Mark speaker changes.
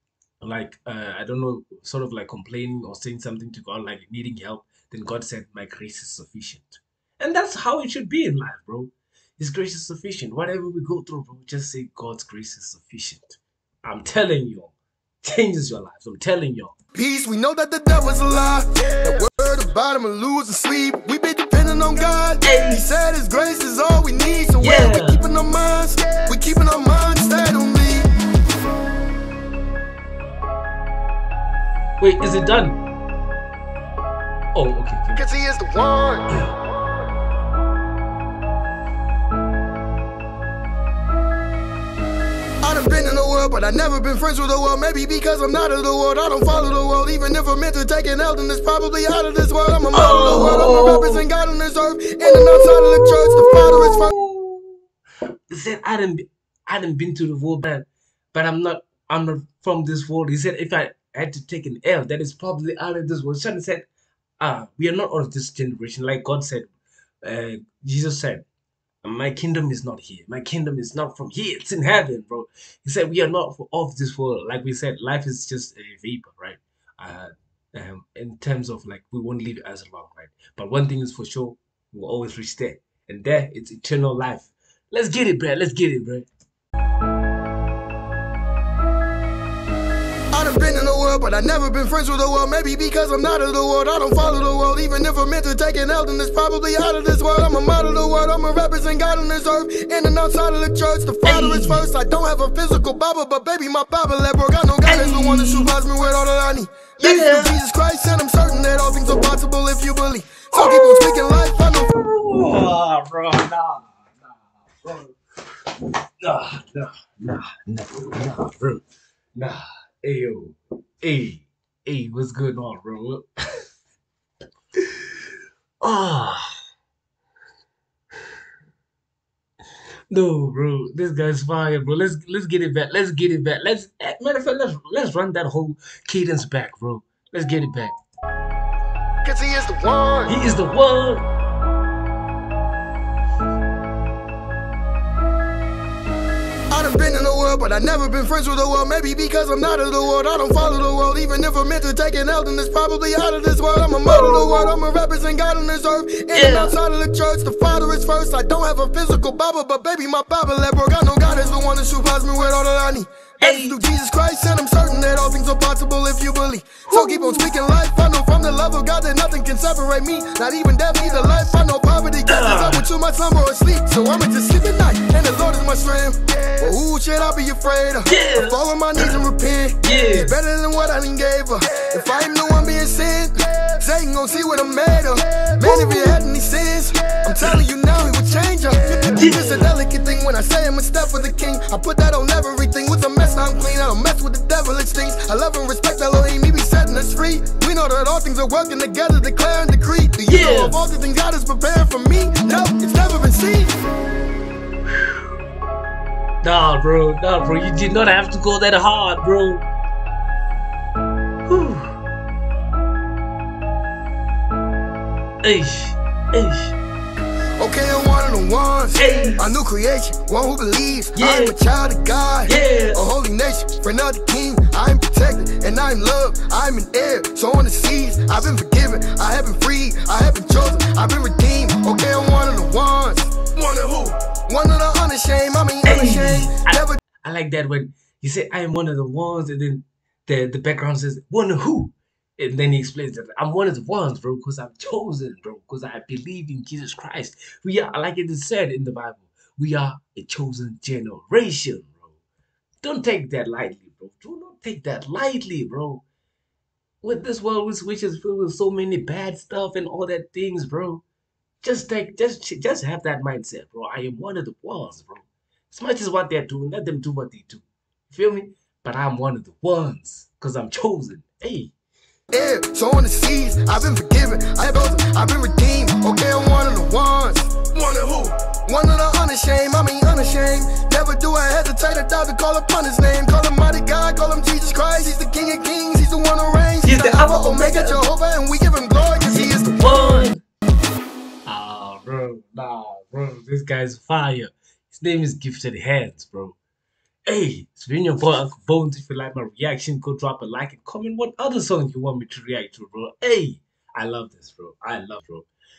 Speaker 1: like, uh, I don't know, sort of like complaining or saying something to God, like needing help. Then God said, "My grace is sufficient," and that's how it should be in life, bro. His grace is sufficient. Whatever we go through, bro, just say God's grace is sufficient. I'm telling you, changes your lives. I'm telling you.
Speaker 2: Peace, we know that the devil's a lie. That word about him and lose and sleep. We been depending on God. He said his grace is all we need. So where we
Speaker 1: Yeah.
Speaker 2: keeping our minds? We keeping our minds stayed on me.
Speaker 1: Wait, is it done? Oh, okay. okay.
Speaker 2: Cause he is the one. But I never been friends with the world. Maybe because I'm not of the world, I don't follow the world. Even if I'm meant to take an L, then it's probably out of this world. I'm a man of the world, I'm a represent God on this earth. In and outside of the church, the Father is first.
Speaker 1: He said, I didn't, I didn't been to the world, but, but I'm not, I'm not from this world. He said, if I had to take an L, that is probably out of this world. Son said, ah, we are not of this generation. Like God said, uh, Jesus said, my kingdom is not here. My kingdom is not from here. It's in heaven, bro. He said, we are not of this world. Like we said, life is just a vapor, right? Uh, um, in terms of like, we won't live as long, right? But one thing is for sure, we'll always reach there. And there, it's eternal life. Let's get it, bro. Let's get it, bro.
Speaker 2: But I never been friends with the world. Maybe because I'm not of the world, I don't follow the world. Even if I'm meant to take an L, then it's probably out of this world. I'm a model of the world, I'm a represent God on this earth. In and outside of the church, the Father is first. I don't have a physical Bible, but baby, my Bible that broke. I know God is the one that survives me with all that I need. Yeah. Jesus Christ, and I'm certain that all things are possible if you believe. So keep on speaking life, I know.
Speaker 1: Oh, bro, nah, nah, bro. Nah, nah, nah, nah, nah, bro. Nah, hey, yo. Hey, hey, what's going on, bro? Ah. No, bro, this guy's fire, bro. Let's let's get it back. Let's get it back. Let's eh, matter of fact, let's let's run that whole cadence back, bro. Let's get it back.
Speaker 2: Cause he is the one.
Speaker 1: He is the one.
Speaker 2: I done been in the world, but I never been friends with the world. Maybe because I'm not of the world, I don't follow the world. Even if I'm meant to take an L, then it's probably out of this world. I'm a model of the world, I'm a represent God on this earth. In and outside of the church, the Father is first. I don't have a physical Bible, but baby, my Bible that broke. I know God is the one that supplies me with all that I need. Hey. through Jesus Christ, and I'm certain that all things are possible if you believe. So keep on speaking life. I know from the love of God that nothing can separate me. Not even death, either life. I know poverty causes uh. I went to my slumber or sleep. So I'ma just sleep at night, and the Lord is my strength. But who should I be afraid of? Yeah. I fall on my knees and repent. Yeah. It's better than what I done gave her. If I am the one being sent, Satan gon' see what I'm made of. Man, if you had any sins, I'm telling you now, he will change her. It's a delicate thing when I say I'm a step for the king. I put that on everything I love and respect Elohim, he be setting us free. We know that all things are working together, declare and decree. Do you yeah. know of all the things God is preparing for me? No, it's never been seen.
Speaker 1: Nah, bro, nah, bro, you did not have to go that hard, bro. Whew. Eish, eish.
Speaker 2: Okay, I'm one of the ones. Hey. A new creation, one who believes. Yeah. I'm a child of God. Yeah. A holy nation, friend of the king. Protected and I'm loved. I'm an heir, so on the seas. I've been forgiven, I have been freed, I have been chosen, I've been redeemed. Okay, I'm one of the ones. One of who? One of the unashamed. I mean, unashamed.
Speaker 1: I, Never. I like that when you say I am one of the ones, and then the the background says one of who. And then he explains that I'm one of the ones, bro, because I'm chosen, bro, because I believe in Jesus Christ. We are, like it is said in the Bible, we are a chosen generation, bro. Don't take that lightly, bro. Do not take that lightly, bro. With this world, which is filled with so many bad stuff and all that things, bro. Just take, just, just have that mindset, bro. I am one of the ones, bro. As much as what they're doing, let them do what they do. Feel me? But I'm one of the ones, because I'm chosen. Hey.
Speaker 2: Yeah, so on the seas, I've been forgiven, I've been redeemed. Okay, I'm one of the ones. One of who? One of the unashamed, I mean unashamed. Never do I hesitate or doubt to call upon his name. Call him mighty God, call him Jesus Christ. He's the King of Kings, he's the one who reigns. He's, he's the, the Alpha Omega Jehovah, and we give him glory because he is the one.
Speaker 1: Ah, bro, nah, bro, this guy's fire. His name is Gifted Hands, bro. Hey, it's been your boy Uncle Bones. If you like my reaction, go drop a like and comment what other song you want me to react to, bro. Hey, I love this, bro. I love, bro.